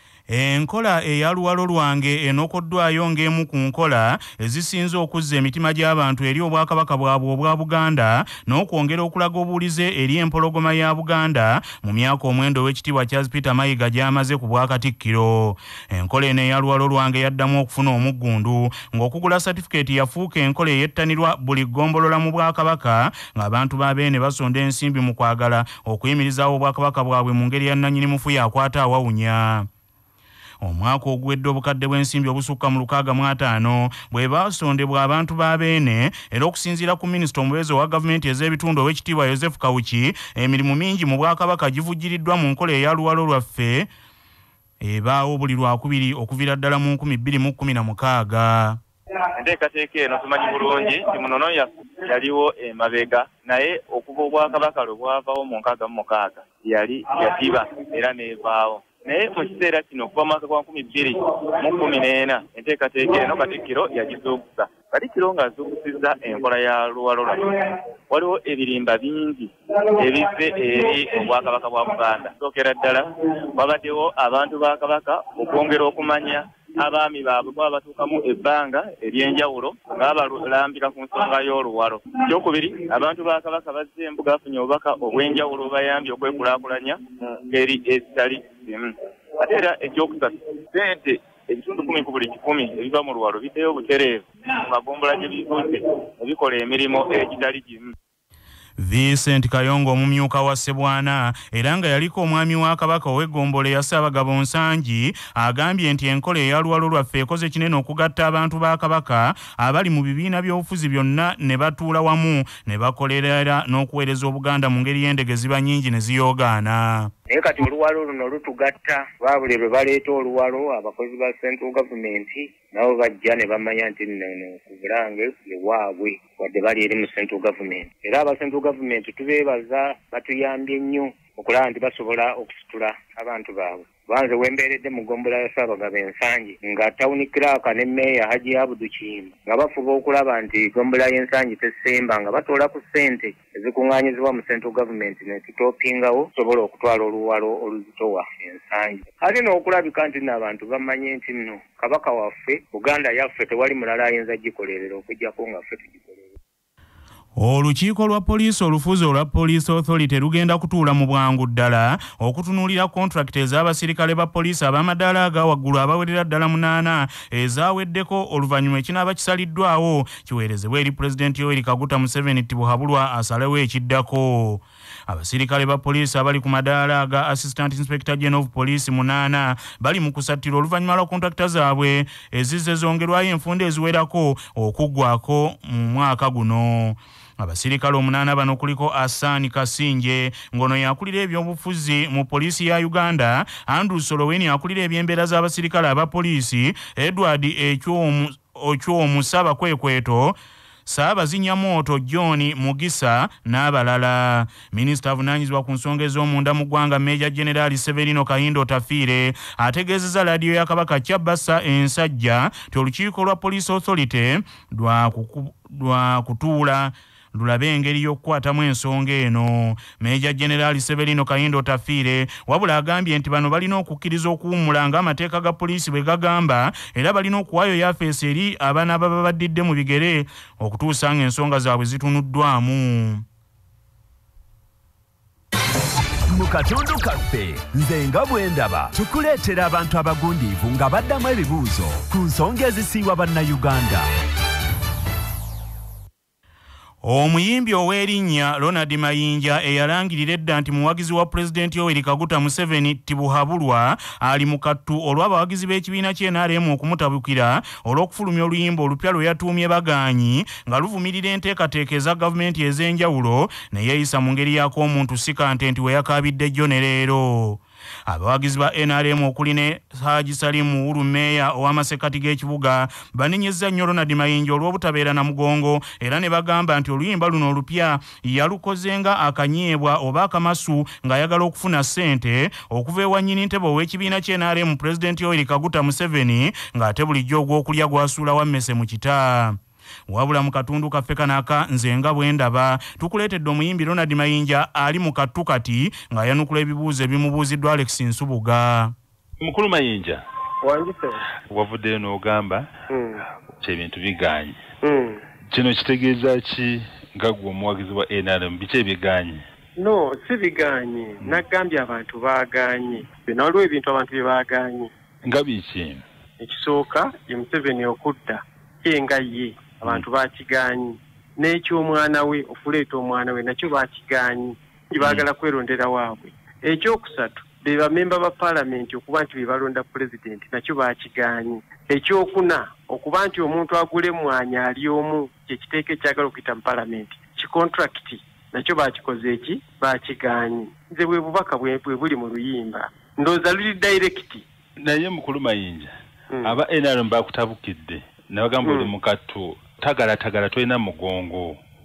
enkola eya luwalo lwange enokoddwayo ng'emu ku nkola ezisinze okuzza emitima gy'abantu eri obwakabaka bwabwe obwa buganda n'okwongera okulaga obuwulize eri empologoma ya buganda mu myaka omwendo w'ekitiibwa charles peter mayiga gy'amaze ku bwakatikkiro. Enkola eno eya luwalo lwange yaddamu okufuna omuggundu ng'okugula satifikeeti yafuuka enkola eyettanirwa buli ggombolola mu bwakabaka ng'abantu b'abeene basonda ensimbi mu kwagala okuyimirizaawo obwakabaka bwabwe mu ngeri ya nnannyinimufu yakwata awawunya omwaka oguwedde obukadde bw'ensimbi obusukka mu lukaaga mu ataano bwe basondebwa abantu b'abeene era okusinziira ku minisita omubeezi owa gavumenti ez'ebitundu ow'ekitiibwa yosefu kawuki emirimu mingi mu bwakabaka givujjiriddwa mu nkola eya luwalo lwaffe ebaawo buli lwakubiri okuviira ddala mu 2016 enteekateeka eno tumanyi bulungi nti munono yaliwo emabega naye okuva obwakabaka lwe bwavawo mu nkaaga mu mukaaga yali yasiba era n'evaawo naye mu kiseera kino okuva mu mwaka gwa nkumi bbiri mu kumi n'ena enteekateeka eno katikkiro yagizuukusa katikkiro ng'azuukusizza enkola ya luwalo luno waliwo ebirimba bingi ebive eri obwakabaka bwa buganda. Sookera ddala wabaddewo abantu ba kabaka okwongera okumanya abaami baabwe kuba batuukamu ebbanga ery'enjawulo nga babalambika ku nsonga y'oluwalo. Kyokubiri abantu ba kabaka bazze embuga bafunye obubaka obw'enjawulo bayambye okwekulaakulanya ngeri ezitali zimu ate era ekyokusatu sente ebitundu kumi ku buli kikumi ebiva mu luwalo biddeyo butereevu mu magombola gye bivuze ne bikola emirimu egitali gimu vincent kayongo omumyuka wa ssebwana era nga yaliko omwami wa kabaka ow'eggombolo eya ssaabagabo nsangi agambye nti enkola eyaluwalo lwaffe ekoze kinene okugatta abantu ba kabaka abali mu bibiina by'obufuzi byonna ne batuula wamu ne bakolerera n'okuweereza obuganda mu ngeri y'endege ziba nnyingi ne ziyoogaana. Naye kati oluwalo luno lutugatta babuli lwe baleeta oluwalo abakozi ba central government nabo bajja ne bamanya nti nno bulange ewaabwe wadde bali eri mu central government. Era aba central government tubeebaza batuyambye nnyo okulaba nti basobola okusitula abantu baabwe. Banze wembeeredde mu gombola ya ssaabagabo ensangi nga tawuni kiraka ne meeya haji abudu kiyimba nga bafuba okulaba nti gombola y'ensangi tesemba nga batoola ku ssente ezikuŋŋaanyizibwa mu central government ne tutopingawo tusobola okutwala oluwalo oluzitowa ensangi ate n'okulabika nti nno abantu bamanye nti nno kabaka waffe buganda yaffe tewali mulala ayinza gikolerera okujjako nga ffe tugikolera olukiiko lwa poliisi olufuzi olwa police authority lugenda kutuula mu bwangu ddala okutunuulira kontrakiti ez'abasirikale ba poliisi ab'amadaala aga waggulu abawerera ddala munaana ezaaweddeko oluvannyuma ekinaaba kisaliddwawo kiweerezebwa eri pulezidenti yoweri kaguta museveni tibuhabulwa asalewo ekiddako. Abasirikale ba poliisi abali ku madaala aga assistant inspector general of police munaana bali mu kusattira oluvannyuma lwa kontrakita zaabwe ezizze zongerwayo enfunda eziwerako okuggwako mu mwaka guno abasirikale omunaana bano kuliko asani kasinje ng'ono yakulira ebyobufuzi mu poliisi ya uganda andrew soloweni akulira ebyembeera z'abasirikale aba poliisi edward ekyomu ssaabakwekweto saabazinyamwoto john mugisa n'abalala. Minisita avunaanyizibwa ku nsonga ez'omunda mu ggwanga meja generaali severino kayindo tafiire ategeezezza laadiyo ya kabaka kyabassa ensajja ti olukiiko lwa police authority lwa kutuula lulabe engeri y'okukwatamu ensonga eno. Meja generaali severino kayindo tafiire wabula agambye nti bano balina okukkiriza okuwummula ng'amateeka ga poliisi bwe gagamba era balina okuwaayo yafeesi eri abaana baba baddidde mu bigere okutuusa ng'ensonga zaabwe zitunuddwamu. Mu katundu kaffe nze nga bwe ndaba tukuleetera abantu abagundiivu nga baddamu ebibuuzo ku nsonga ezisiiwa bannayuganda omuyimbi ow'erinnya ronald mayinja eyalangirira edda nti muwagizi wa pulezidenti yoweri kaguta museveni tibuhabulwa ali mu kattu olw'abawagizi b'ekibiina ky'enrm okumutabukira olw'okufulumya oluyimba olupya lwe yatuumye baganyi nga luvumirira enteekateeka eza gavumenti ez'enjawulo ne yeeyisa mu ngeri y'ak'omuntu si kante nti we yakaabidde jjo ne leero abawagizi ba nrm okuli ne haji salimu uru meeya ow'amasekati g'ekibuga banenyezza nnyo ronald mayinja olw'obutabeera na mugongo era ne bagamba nti oluyimba luno olupya yalukoze nga akanyeebwa oba akamasu ng'ayagala okufuna ssente okuva ewa nnyini ntebe ow'ekibiina ky'nrm pulezidenti yoweri kaguta museveni ng'ate bulijjo ogw'okulya gwasuula wammese mu kita wabula mu katundu kaffe kanaka nze nga bwe ndaba tukuleetedde omuyimbi ronald mayinja ali mu kattu kati ng'ayanukula ebibuuzo ebimubuuziddwa alex nsubuga. Mukulu mayinja wangise wavuddeyo n'ogamba Mm. kyebintu biganye Mm. kino kitegeeza ki nga gwe omuwagizi wa nrm biki ebiganye no si biganye nagambye abantu baaganye byonna waliwo ebintu abantu bye baaganye nga biki? Ekisooka ye museveni okudda ye nga ye abantu bakiganye n'ekyomwana we okuleeta omwana we nakyo bakiganye baagala kwerondera waabwe. Ekyokusatu be bamemba ba paalamenti okuba nti be balonda pulezidenti nakyo bakiganye ekyokuna okuba nti omuntu agula emmwanyi ali omu kyekiteeka ekyagala okuyita mu paalamenti kikontrakiti nakyo bakikoze eki? Bakiganye nze bwe bubaka bwe buli mu luyimba. Ndowooza luli dayirekiti naye mukulu mayinja aba nrm bakutabukidde nabagamba oli Mm. Mukatto tagala tagala tolina mugongo